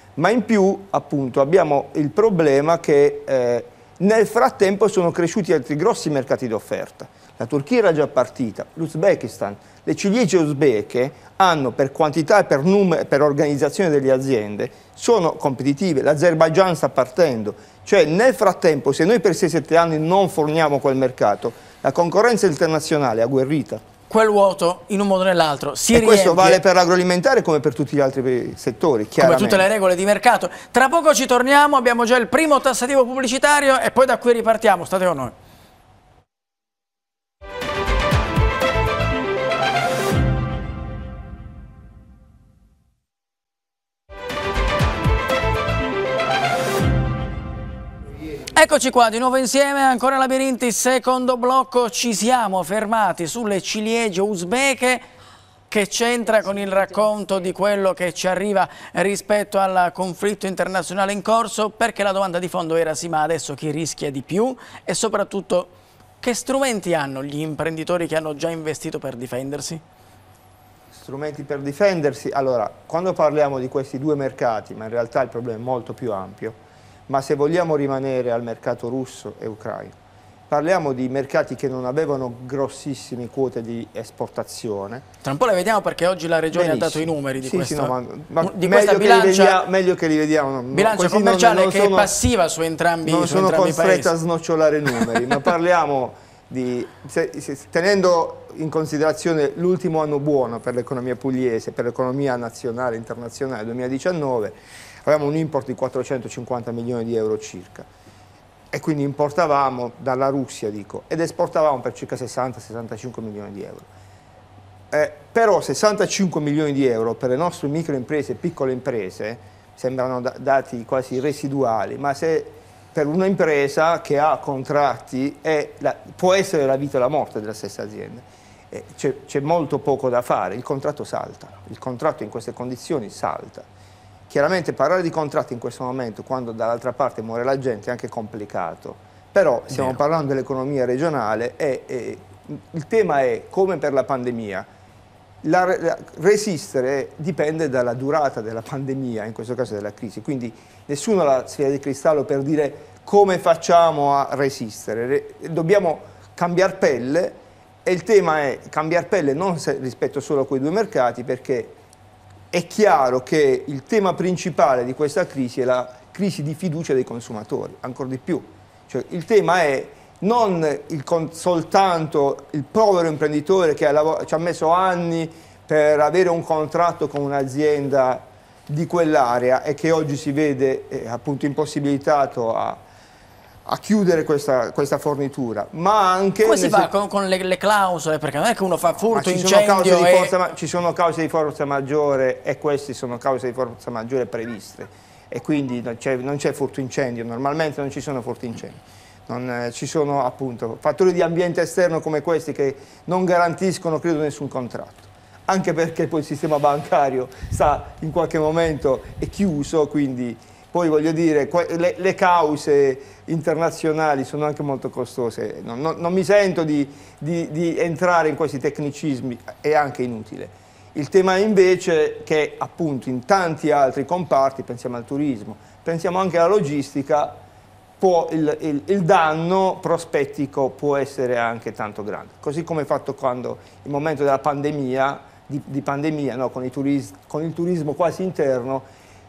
Ma in più appunto abbiamo il problema che eh, nel frattempo sono cresciuti altri grossi mercati d'offerta. La Turchia era già partita, l'Uzbekistan, le ciliegie uzbeke hanno per quantità e per, per organizzazione delle aziende, sono competitive, l'Azerbaijan sta partendo, cioè nel frattempo se noi per 6-7 anni non forniamo quel mercato, la concorrenza internazionale è agguerrita. Quel vuoto in un modo o nell'altro si e riempie. questo vale per l'agroalimentare come per tutti gli altri settori, Come tutte le regole di mercato. Tra poco ci torniamo, abbiamo già il primo tassativo pubblicitario e poi da qui ripartiamo, state con noi. Eccoci qua di nuovo insieme, ancora Labirinti, secondo blocco, ci siamo fermati sulle ciliegie uzbeke che c'entra con il racconto di quello che ci arriva rispetto al conflitto internazionale in corso, perché la domanda di fondo era sì ma adesso chi rischia di più e soprattutto che strumenti hanno gli imprenditori che hanno già investito per difendersi? Strumenti per difendersi? Allora, quando parliamo di questi due mercati, ma in realtà il problema è molto più ampio, ma se vogliamo rimanere al mercato russo e ucraino, parliamo di mercati che non avevano grossissime quote di esportazione. Tra un po' le vediamo perché oggi la Regione Benissimo. ha dato i numeri di, sì, questa, sì, no, ma, ma di questa bilancia, vediamo, meglio che li vediamo. Bilancia commerciale non, non che sono, è passiva su entrambi i. Non sono costretto a snocciolare numeri, ma parliamo di, se, se, tenendo in considerazione l'ultimo anno buono per l'economia pugliese, per l'economia nazionale e internazionale 2019, avevamo un import di 450 milioni di euro circa e quindi importavamo dalla Russia dico, ed esportavamo per circa 60-65 milioni di euro. Eh, però 65 milioni di euro per le nostre microimprese e piccole imprese sembrano da dati quasi residuali, ma se per un'impresa che ha contratti la, può essere la vita e la morte della stessa azienda. Eh, c'è molto poco da fare, il contratto salta, il contratto in queste condizioni salta. Chiaramente parlare di contratti in questo momento, quando dall'altra parte muore la gente, è anche complicato, però stiamo Vero. parlando dell'economia regionale e, e il tema è, come per la pandemia, la, la, resistere dipende dalla durata della pandemia, in questo caso della crisi, quindi nessuno ha la sfera di cristallo per dire come facciamo a resistere, dobbiamo cambiare pelle e il tema è cambiare pelle non rispetto solo a quei due mercati perché è chiaro che il tema principale di questa crisi è la crisi di fiducia dei consumatori, ancora di più. Cioè, il tema è non il, soltanto il povero imprenditore che ha, ci ha messo anni per avere un contratto con un'azienda di quell'area e che oggi si vede eh, appunto impossibilitato a, a chiudere questa, questa, fornitura, ma anche... Come si fa con, con le, le, clausole? Perché non è che uno fa furto, ci incendio sono, e... forza, ci sono cause di forza maggiore e queste sono cause di forza maggiore previste e quindi non c'è furto incendio, normalmente non ci sono furti incendi. Non, eh, ci sono appunto fattori di ambiente esterno come questi che non garantiscono, credo, nessun contratto. Anche perché poi il sistema bancario sta in qualche momento è chiuso, quindi poi voglio dire, le, le cause internazionali sono anche molto costose, non, non, non mi sento di, di, di, entrare in questi tecnicismi, è anche inutile. Il tema è invece che appunto in tanti altri comparti, pensiamo al turismo, pensiamo anche alla logistica, il, il, il, danno prospettico può essere anche tanto grande. Così come fatto quando il momento della pandemia, di, di pandemia no, con, turis, con il turismo quasi interno,